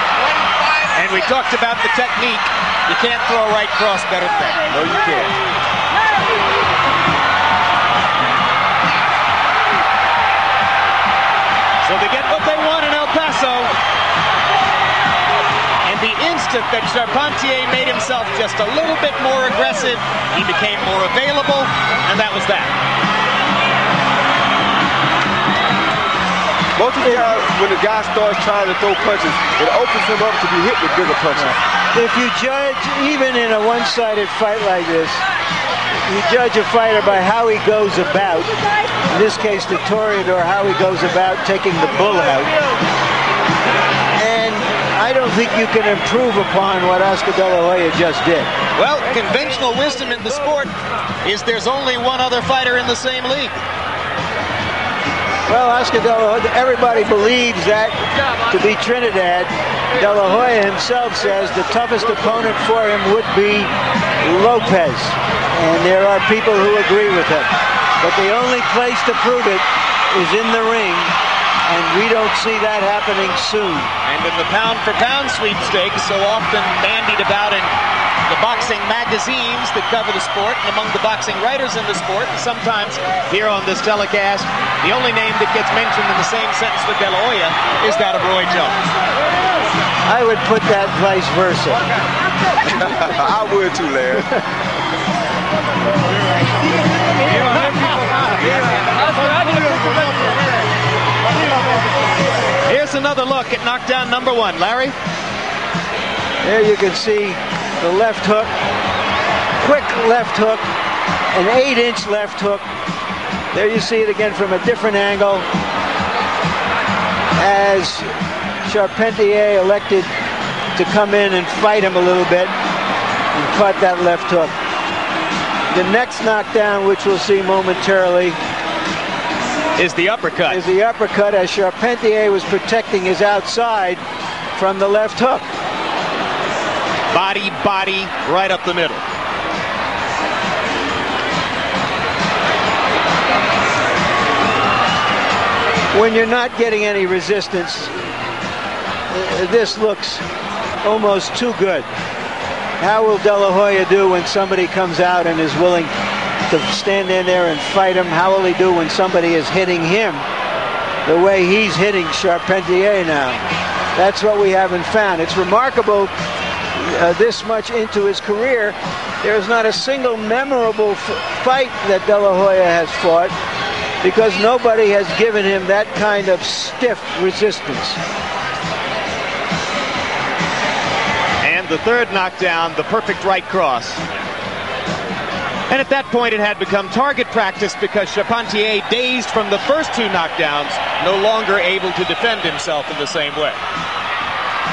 And we talked about the technique. You can't throw a right cross better than that. No, you can't. So they get what they want in El Paso. And the instant that Charpentier made himself just a little bit more aggressive, he became more available, and that was that. Most of the time, when the guy starts trying to throw punches, it opens him up to be hit with bigger punches. If you judge, even in a one-sided fight like this, you judge a fighter by how he goes about. In this case, the Toreador, how he goes about taking the bull out. And I don't think you can improve upon what Oscar De La Hoya just did. Well, conventional wisdom in the sport is there's only one other fighter in the same league. Well, Oscar De La Hoya, everybody believes that to be Trinidad. De La Hoya himself says the toughest opponent for him would be Lopez. And there are people who agree with him. But the only place to prove it is in the ring. And we don't see that happening soon. And in the pound for pound sweepstakes, so often bandied about in the boxing magazines that cover the sport and among the boxing writers in the sport, and sometimes here on this telecast, the only name that gets mentioned in the same sentence with De La Hoya is that of Roy Jones. I would put that vice versa. I would too, Larry. Here's another look at knockdown number one. Larry? There you can see the left hook, quick left hook, an eight inch left hook. There you see it again from a different angle as Charpentier elected to come in and fight him a little bit and caught that left hook. The next knockdown, which we'll see momentarily, Is the uppercut. is the uppercut as Charpentier was protecting his outside from the left hook. Body, body, right up the middle. when you're not getting any resistance, this looks almost too good. How will De La Hoya do when somebody comes out and is willing to stand in there and fight him? How will he do when somebody is hitting him the way he's hitting Charpentier now? That's what we haven't found. It's remarkable uh, this much into his career. There's not a single memorable fight that De La Hoya has fought because nobody has given him that kind of stiff resistance. The third knockdown, the perfect right cross. And at that point, it had become target practice because Charpentier, dazed from the first two knockdowns, no longer able to defend himself in the same way.